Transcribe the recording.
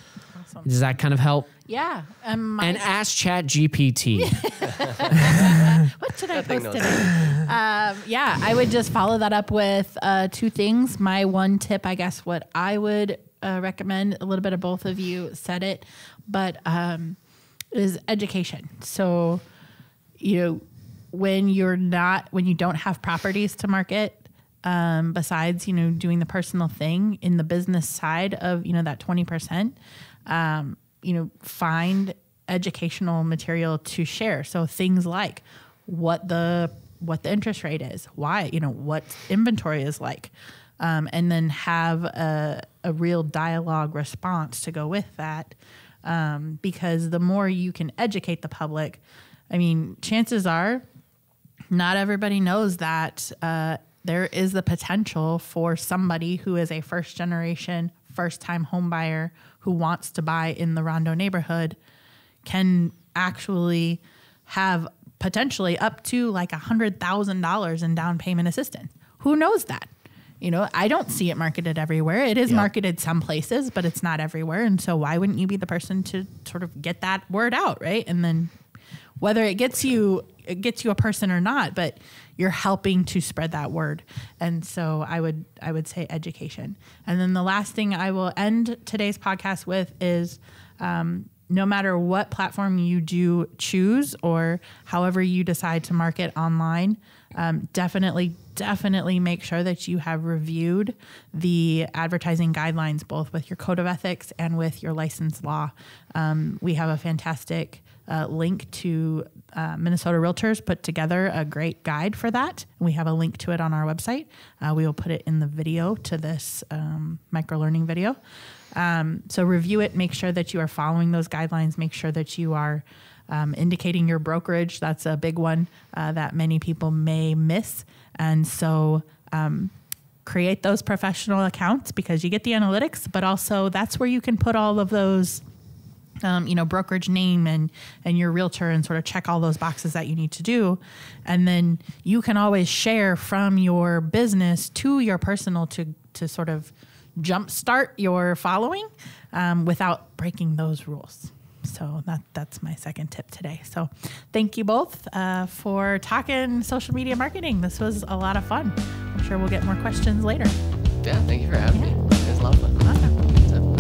Does that kind of help? Yeah um, and ask ChatGPT what should i post today? Um, yeah i would just follow that up with uh, two things. My one tip i guess what i would uh, recommend a little bit of both of you said it but um, is education. So, you know, when you're not, when you don't have properties to market, um, besides, you know, doing the personal thing in the business side of, you know, that 20%, um, you know, find educational material to share. So things like what the, what the interest rate is, why, you know, what inventory is like, um, and then have a, a real dialogue response to go with that um, because the more you can educate the public, I mean, chances are not everybody knows that uh, there is the potential for somebody who is a first generation, first time homebuyer who wants to buy in the Rondo neighborhood can actually have potentially up to like a hundred thousand dollars in down payment assistance. Who knows that? You know, I don't see it marketed everywhere. It is marketed some places, but it's not everywhere. And so why wouldn't you be the person to sort of get that word out, right? And then whether it gets you it gets you a person or not, but you're helping to spread that word. And so I would I would say education. And then the last thing I will end today's podcast with is um, no matter what platform you do choose or however you decide to market online, um, definitely, definitely make sure that you have reviewed the advertising guidelines, both with your code of ethics and with your license law. Um, we have a fantastic uh, link to uh, Minnesota Realtors put together a great guide for that. We have a link to it on our website. Uh, we will put it in the video to this um, micro learning video. Um, so review it, make sure that you are following those guidelines, make sure that you are um, indicating your brokerage. That's a big one uh, that many people may miss. And so, um, create those professional accounts because you get the analytics, but also that's where you can put all of those. Um, you know, brokerage name and and your realtor, and sort of check all those boxes that you need to do, and then you can always share from your business to your personal to to sort of jumpstart your following um, without breaking those rules. So that that's my second tip today. So thank you both uh, for talking social media marketing. This was a lot of fun. I'm sure we'll get more questions later. Yeah, thank you for having yeah. me.